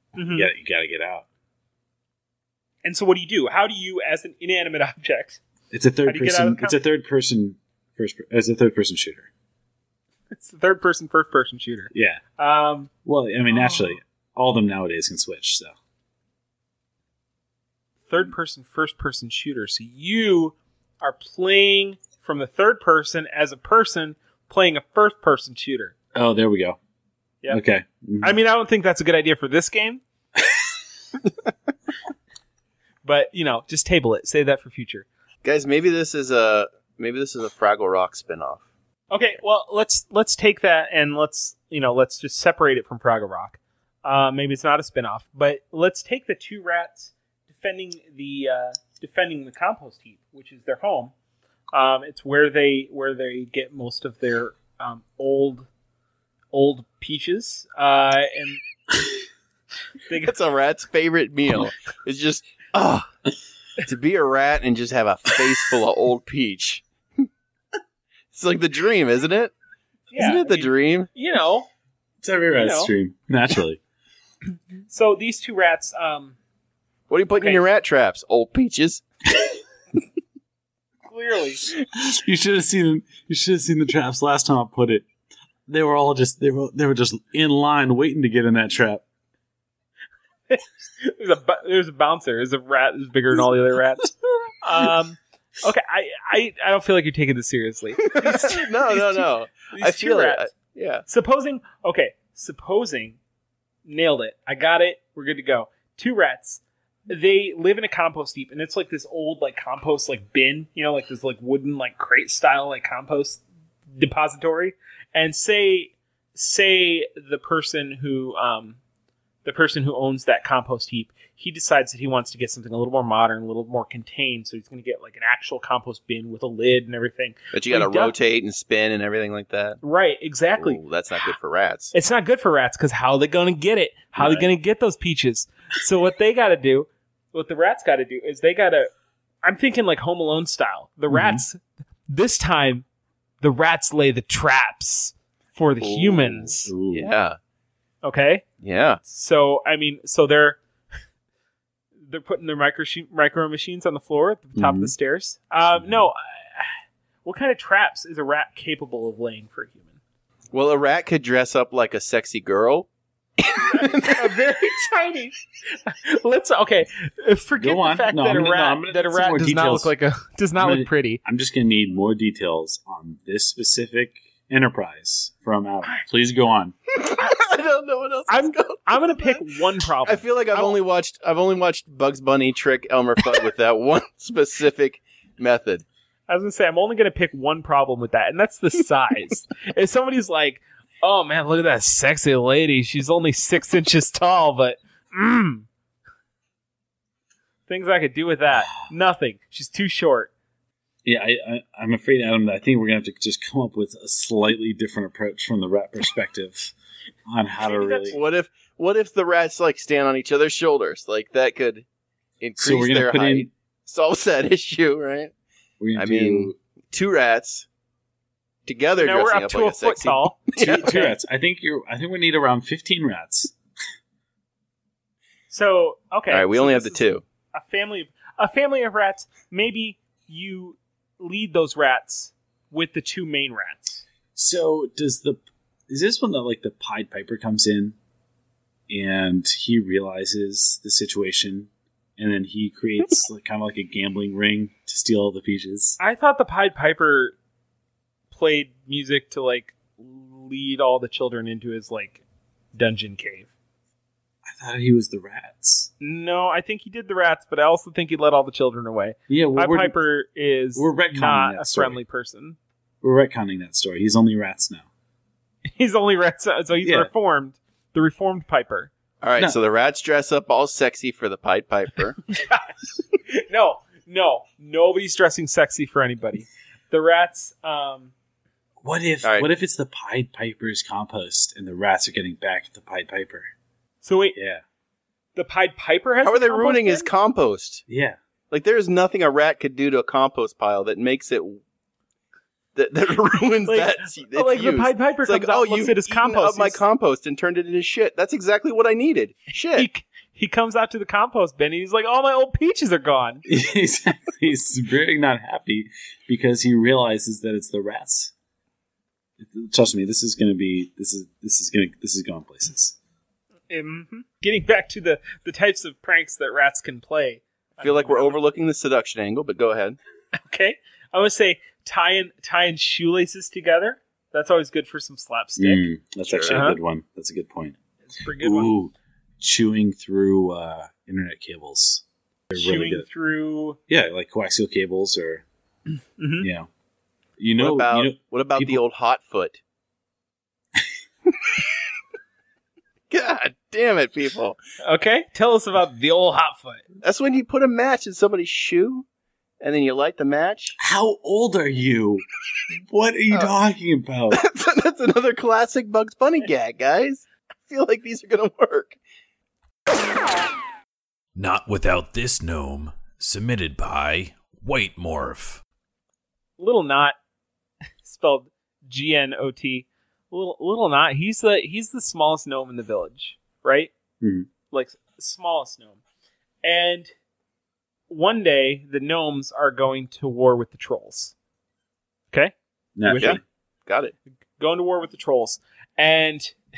Mm-hmm. Hmm. You got you got to get out. And so, what do you do? How do you, as an inanimate object, It's a How third do you get out of person. the It's a third person first. per- It's a third person shooter. it's the third person, first person shooter. Yeah. Um, Well, I mean, Oh. naturally, all of them nowadays can switch. So. third person, first person shooter. So you are playing from the third person as a person playing a first person shooter. Oh, there we go. Yeah. Okay. I mean, I don't think that's a good idea for this game. but, you know, just table it. Save that for future. Guys, maybe this is a maybe this is a Fraggle Rock spinoff. Okay, well, let's let's take that and let's, you know, let's just separate it from Fraggle Rock. Uh, maybe it's not a spin-off, but let's take the two rats defending the uh, defending the compost heap, which is their home. Um, it's where they where they get most of their um, old old peaches uh, and they get It's a rat's favorite meal. It's just ah to be a rat and just have a face full of old peach. it's like the dream, isn't it? not it the I mean, dream? you know. it's every red you know. stream naturally. So these two rats, um, What are you putting Okay. in your rat traps? Old peaches. clearly, you should have seen. You should have seen the traps last time I put it. They were all just. They were. They were just in line waiting to get in that trap. there's a bu- there's a bouncer, there's a rat that's bigger than all the other rats. Um, okay, I, I I don't feel like you're taking this seriously. no, no, two- no. These I two feel it. rats. I- yeah. Supposing, okay, supposing, nailed it. I got it. We're good to go. Two rats. They live in a compost heap, and it's like this old like compost like bin, you know, like this like wooden like crate style like compost depository. And say say the person who um the person who owns that compost heap, he decides that he wants to get something a little more modern, a little more contained. So he's going to get like an actual compost bin with a lid and everything. But you got to We don't- rotate and spin and everything like that. Right, exactly. Ooh, that's not good for rats. It's not good for rats because how are they going to get it? How are they Right. going to get those peaches? So what they got to do, what the rats got to do is they got to. I'm thinking like Home Alone style. The Mhm. rats this time, the rats lay the traps for the Ooh. humans. Ooh. Yeah. Okay, Yeah. so I mean, so they're they're putting their micro micro machines on the floor at the top of the stairs. Um, no, uh, what kind of traps is a rat capable of laying for a human? Well, a rat could dress up like a sexy girl. a very tiny. Let's okay. uh, Forget Go on. the fact No, that, I'm a gonna- no, rat, I'm gonna that a need some rat more does not details. look like a does not I'm look gonna- pretty. I'm just gonna need more details on this specific enterprise from Adam. Please go on. I don't know what else. I'm- is going I'm gonna on. pick one I problem. feel like I've I'll- only watched I've only watched Bugs Bunny trick Elmer Fudd with that one specific method. I was gonna say I'm only gonna pick one problem with that, and that's the size. if somebody's like, "Oh man, look at that sexy lady. She's only six inches tall," but mm, things I could do with that, nothing. She's too short. Yeah, I, I, I'm afraid, Adam. that I think we're gonna have to just come up with a slightly different approach from the rat perspective on how to Maybe that's really. What if what if the rats like stand on each other's shoulders? Like that could increase So we're gonna their put height. in. Solves that issue, right? We're gonna I do. mean, Two rats together now we're dressing up, up, to like a foot sexy- tall. Two, two rats. I think you're. I think we need around fifteen rats. So okay, All right, we so only have the this is two. A family, a family of rats. Maybe you lead those rats with the two main rats. So does the is this when the like the Pied Piper comes in and he realizes the situation and then he creates like kind of like a gambling ring to steal all the peaches. I thought the Pied Piper played music to like lead all the children into his like dungeon cave. I thought he was the rats. No, I think he did the rats, but I also think he led all the children away. Yeah, well, Pied we're, Piper is we're retconning not that a story. friendly person. we're retconning that story. He's only rats now. He's only rats, so he's Yeah. reformed. The reformed Piper. All right, No. so the rats dress up all sexy for the Pied Piper. no, no, nobody's dressing sexy for anybody. The rats. Um, What if All right. what if it's the Pied Piper's compost and the rats are getting back at the Pied Piper? so wait, Yeah, the Pied Piper has. How are they the compost ruining his bin? compost? yeah. Like there is nothing a rat could do to a compost pile that makes it that, that ruins Like- that. It's Oh, like the used. Pied Piper It's comes like, out, oh, looks you at his compost. up my he's- compost and turned it into shit. That's exactly what I needed. he, Shit. he comes out to the compost bin. and He's like, "All my old peaches are gone." exactly. He's very not happy because he realizes that it's the rats. Trust me, this is going to be this is this is going to this is going places. Mhm. Getting back to the the types of pranks that rats can play. I feel like we're overlooking the seduction angle, but go ahead. Okay, I would say tying tying shoelaces together. That's always good for some slapstick. Mm, that's Sure. actually Uh-huh. a good one. That's a good point. It's a pretty good one. Ooh, chewing through uh, internet cables. They're Chewing really good. through. Yeah, like coaxial cables or Mhm. you know, you know, what about you know what about the people- old hot foot? God damn it, people! Okay, tell us about the old hot foot. That's when you put a match in somebody's shoe, and then you light the match. how old are you? what are you Uh, Oh. talking about? That's another classic Bugs Bunny gag, guys. I feel like these are gonna work. Not Without This Gnome, submitted by White Morph. little knot spelled G N O T. Little little knot. He's the he's the smallest gnome in the village, right? Mm-hmm. Mhm. Like smallest gnome. And one day the gnomes are going to war with the trolls. Okay, Naturally. Got it. going to war with the trolls. And